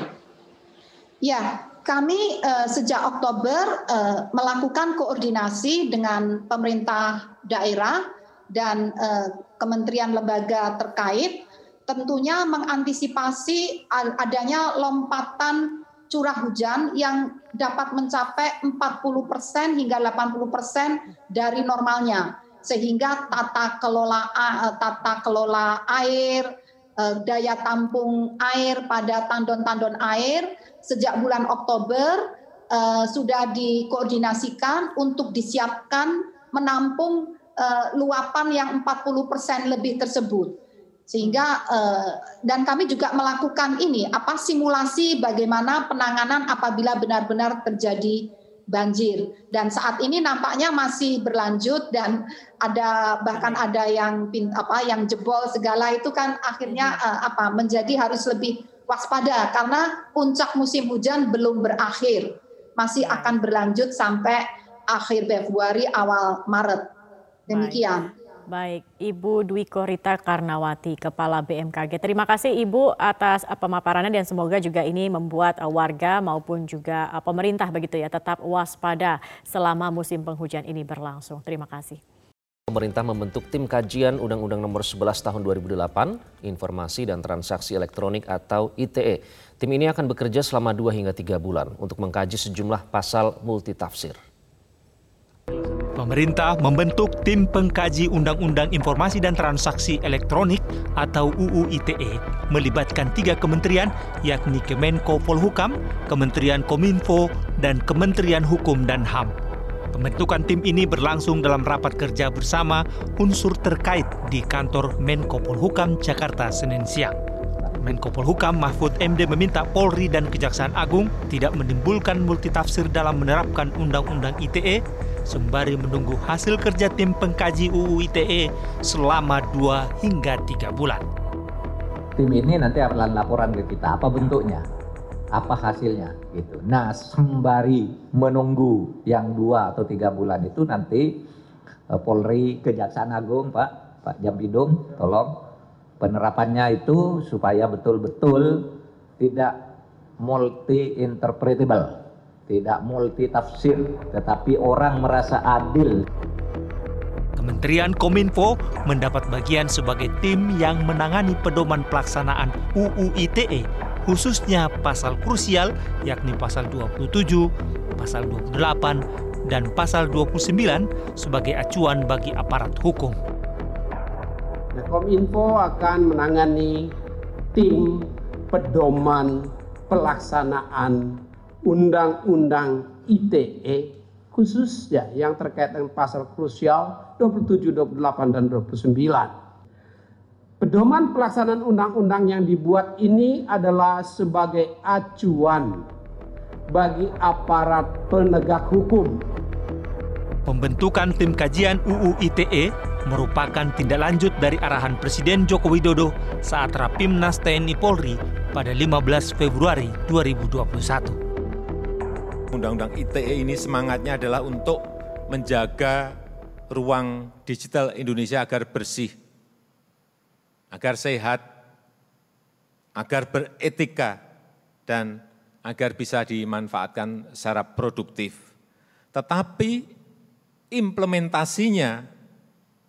Ya, kami uh, sejak Oktober uh, melakukan koordinasi dengan pemerintah daerah dan uh, kementerian lembaga terkait, tentunya mengantisipasi adanya lompatan curah hujan yang dapat mencapai 40 persen hingga 80 persen dari normalnya, sehingga tata kelola tata kelola air, daya tampung air pada tandon-tandon air sejak bulan Oktober uh, sudah dikoordinasikan untuk disiapkan menampung luapan yang 40% lebih tersebut. Sehingga uh, dan kami juga melakukan ini apa simulasi bagaimana penanganan apabila benar-benar terjadi banjir dan saat ini nampaknya masih berlanjut dan ada bahkan ada yang apa yang jebol segala itu kan akhirnya uh, apa menjadi harus lebih waspada karena puncak musim hujan belum berakhir. Masih akan berlanjut sampai akhir Februari awal Maret. Demikian. Baik, Ibu Dwi Korita Karnawati, Kepala BMKG. Terima kasih Ibu atas pemaparannya dan semoga juga ini membuat warga maupun juga uh, pemerintah begitu ya tetap waspada selama musim penghujan ini berlangsung. Terima kasih. Pemerintah membentuk tim kajian Undang-Undang Nomor 11 Tahun 2008, Informasi dan Transaksi Elektronik atau ITE. Tim ini akan bekerja selama 2 hingga 3 bulan untuk mengkaji sejumlah pasal multitafsir. Pemerintah membentuk tim pengkaji Undang-Undang Informasi dan Transaksi Elektronik atau UU ITE melibatkan tiga kementerian yakni Kemenko Polhukam, Kementerian Kominfo, dan Kementerian Hukum dan HAM. Pembentukan tim ini berlangsung dalam rapat kerja bersama unsur terkait di kantor Menko Polhukam Jakarta Senin siang. Menko Polhukam Mahfud MD meminta Polri dan Kejaksaan Agung tidak menimbulkan multitafsir dalam menerapkan Undang-Undang ITE sembari menunggu hasil kerja tim pengkaji UU ITE selama 2 hingga 3 bulan. Tim ini nanti akan laporan ke kita, apa bentuknya? apa hasilnya gitu. Nah sembari menunggu yang dua atau tiga bulan itu nanti uh, Polri Kejaksaan Agung Pak Pak Jambidum tolong penerapannya itu supaya betul-betul tidak multi interpretable, tidak multi tafsir, tetapi orang merasa adil. Kementerian Kominfo mendapat bagian sebagai tim yang menangani pedoman pelaksanaan UU ITE khususnya pasal krusial yakni pasal 27, pasal 28, dan pasal 29 sebagai acuan bagi aparat hukum. Nah, Kominfo akan menangani tim pedoman pelaksanaan Undang-Undang ITE khususnya yang terkait dengan pasal krusial 27, 28, dan 29. Pedoman pelaksanaan undang-undang yang dibuat ini adalah sebagai acuan bagi aparat penegak hukum. Pembentukan tim kajian UU ITE merupakan tindak lanjut dari arahan Presiden Joko Widodo saat Rapimnas TNI Polri pada 15 Februari 2021. Undang-undang ITE ini semangatnya adalah untuk menjaga ruang digital Indonesia agar bersih agar sehat, agar beretika, dan agar bisa dimanfaatkan secara produktif. Tetapi implementasinya,